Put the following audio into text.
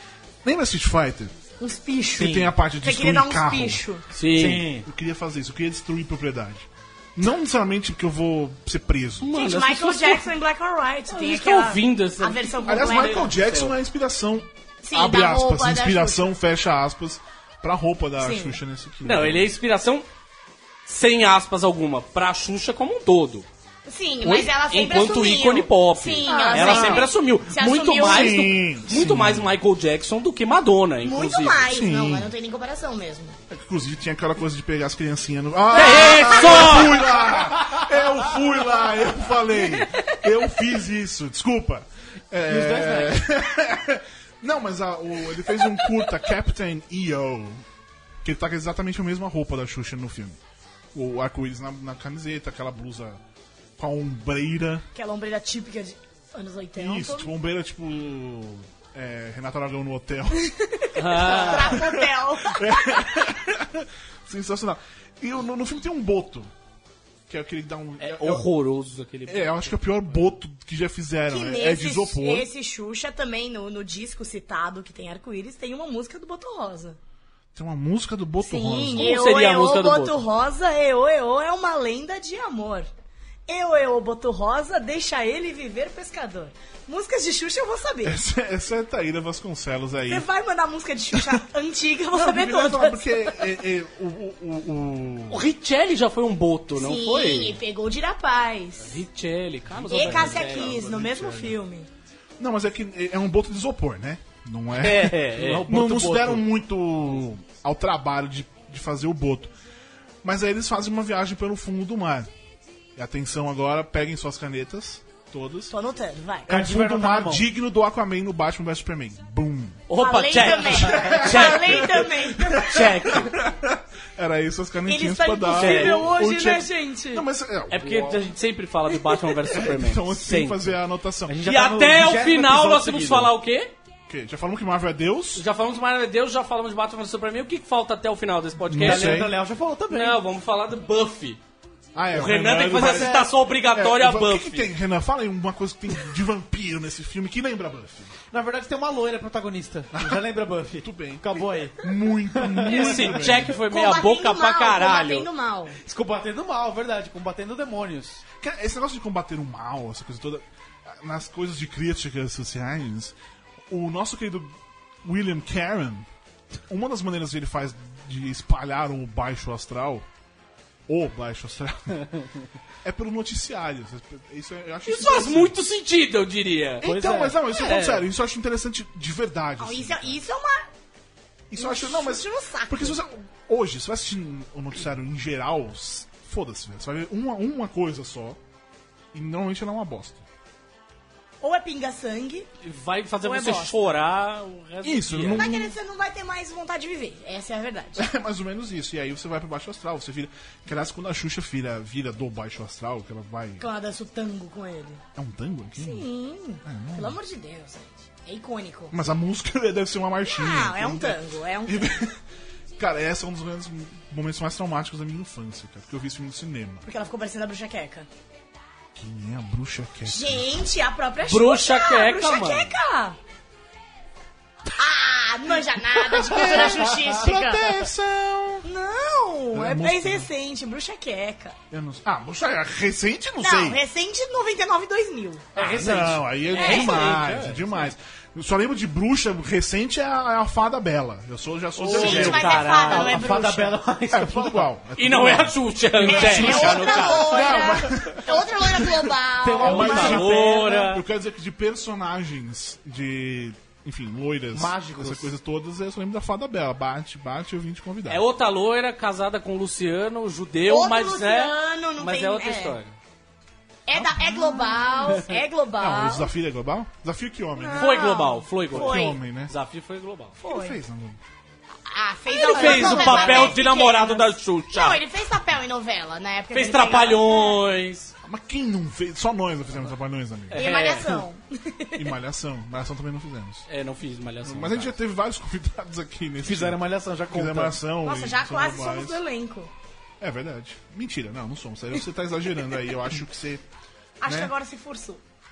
Lembra Street Fighter? Uns pichos. Que tem a parte de Você destruir queria dar uns carro. pichos. Sim. Eu queria fazer isso, eu queria destruir propriedade. Não necessariamente porque eu vou ser preso. Mano, Gente, as Michael pessoas Jackson em Black or White. Tem Eles tão aquela- ouvindo essa- A versão completa. Aliás, Michael Jackson é a inspiração. Sim, abre da aspas, roupa da inspiração, fecha aspas, pra roupa da Sim. Xuxa é- nesse filme. Não, ele é inspiração, sem aspas alguma, pra Xuxa como um todo. Sim, mas ela sempre enquanto assumiu. ícone pop. Sim, ela, Ah, ela sempre- sempre assumiu. se muito assumiu. mais do- Sim, muito mais Michael Jackson do que Madonna, inclusive. Muito mais, Sim. não, mas não tem nem comparação mesmo. Inclusive tinha aquela coisa de pegar as criancinhas no. Ah, É isso! eu fui lá! Eu fui lá, eu falei! Eu fiz isso, desculpa! É... Não, mas a- o- ele fez um curta Captain EO, que ele tá com exatamente a mesma roupa da Xuxa no filme. O arco-íris na, na camiseta, aquela blusa com a ombreira. Aquela ombreira típica de anos 80. Isso, tipo, ombreira tipo. É, Renato Aragão no hotel. Pra hotel. Sensacional. E o- no, no filme tem um boto. Que é aquele que dá um. É é- é- horroroso aquele. É, eu acho que é o pior boto que já fizeram. Que é- nesse, é de isopor. esse Xuxa também, no, no disco citado que tem arco-íris, tem uma música do Boto Rosa. Tem uma música do Boto Sim, Rosa. Como eu, seria a eu, música do Boto, Boto? Rosa, eu, eu, é uma lenda de amor. Eu, eu, Boto Rosa, deixa ele viver pescador. Músicas de Xuxa eu vou saber. Essa, essa é a Taíra Vasconcelos aí. Você vai mandar música de Xuxa antiga, eu vou Não, saber porque eu ia falar, todas. Porque é, é, o, o- o- O o- Richelli já foi um boto, não Sim, foi? pegou de rapaz. Richelli, Carlos E Alberto Cássia Richelli. Kiss, no mesmo né? filme. Não, mas é que é um boto de isopor, né? Não é. É, é, é o não, não boto-boto. se deram muito ao trabalho de, de fazer o boto. Mas aí eles fazem uma viagem pelo fundo do mar. E atenção agora, peguem suas canetas, todas. Tô anotando, vai. É um Cara, tiver fundo do tá nota na mar mão. digno do Aquaman no Batman vs Superman. Boom! Opa, Falei check, também. Falei também. check. Era isso as canetinhas Eles tá pra dar. impossível o- o hoje, check- né, gente? Não, mas, é, É porque a gente sempre fala de Batman vs Superman. Então assim tem que sempre. fazer a anotação. gente E já tá no até o final 20º episódio nós temos que seguido. falar o quê? Ok, já falamos que Marvel é Deus. Já falamos de Maravilha Deus, já falamos de Batman vs Superman. O que que falta até o final desse Não podcast? sei. Leandro Léo já falou também. Não, vamos falar do Buffy. Ah, é, O Renan tem que fazer a vai- citação obrigatória É, a o que, Buffy. que tem, Renan? Fala aí uma coisa que tem de vampiro nesse filme que lembra Buffy. Na verdade tem uma loira protagonista. Já lembra, Buffy? Tudo bem. Acabou aí. Muito, muito. Esse bem. check foi meia Combatendo boca pra mal, caralho. Combatendo mal. Combatendo mal, verdade. Combatendo demônios. Cara, Esse negócio de combater o mal, essa coisa toda, nas coisas de críticas sociais, o nosso querido William Karen, uma das maneiras que ele faz de espalhar o baixo astral, o baixo astral, é pelo noticiário. Isso, é- eu acho Isso faz interessante. muito sentido, eu diria. Pois Então, é. mas não, isso eu falo sério, isso eu acho interessante de verdade. Não, assim. Isso, é- isso é uma. Isso eu acho. Não, mas. Isso é um saco. Porque se você. Hoje, se você assistir o noticiário em geral, s- foda-se, velho. Você vai ver uma, uma coisa só. E normalmente ela é uma bosta. Ou é pinga-sangue, Vai fazer Ou é você bosta. Ah, chorar o resto Isso, do dia. não- vai querer que tá você não vai ter mais vontade de viver. Essa é a verdade. É mais ou menos isso. E aí você vai pro baixo astral, você vira. Que aliás, quando a Xuxa vira, vira do baixo astral, que ela vai. Quando ela dança o tango com ele. É um tango aqui? Sim. Ah, Pelo amor de Deus, gente. É icônico. Mas a música deve ser uma marchinha. Não, é um então. entende? tango. É um. E- Cara, esse é um dos grandes momentos mais traumáticos da minha infância, cara. Porque eu vi esse filme no cinema. Porque ela ficou parecendo a bruxa queca. Quem é a bruxa que é? Gente, a própria Bruxa Xuxa. queca, bruxa mano. queca. Ah, não manja nada de cultura xuxística. Proteção! Não, Ela é é mais música, né? recente, bruxa queca. Eu não sei. Ah, bruxa é recente? Não, Não, sei. recente 99 2000. Ah, Não, aí é, demais, é, demais. Eu só lembro de bruxa recente é a, a fada bela. Eu sou, já sou seu Gente, gênio. mas é fada, caralho. não é a fada bruxa. bela mais. É tudo igual. é E tudo não é a igual. Xuxa, É, gente, é no outra caso. loira. É outra loira global. Tem uma uma loira de loura. perna. Eu quero dizer que de personagens de. Enfim, loiras. Mágicos. Essas coisas todas, eu só lembro da fada bela. Bate, bate, eu vim te convidar. É outra loira casada com o Luciano, judeu, Outro mas Luciano, né? não Mas tem- é outra é. história. É, da, é global, é Não, o global. desafio é global? Desafio que homem, né? Foi global, Ah, foi global. Que Ah, Foi. homem, né? O desafio foi global. O que ele fez, Andu? Ah, fez Ele algumas fez o novelas papel de pequenas. namorado da Xuxa. é Não, ele fez papel em novela, né? na época Fez que ele pegava- trapalhões. Ah, Mas quem não fez? Só nós não fizemos trabalhões, amigo. E malhação. E malhação. Malhação também não fizemos. É, não fiz malhação. Mas a gente já cara. teve vários convidados aqui nesse. Fizeram malhação, já Fizeram conta. malhação. Nossa, e já somos quase mais. somos do elenco. É verdade. Mentira, não, não somos. Sério, você tá exagerando aí. Eu acho que você. Acho Né? que agora se forçou.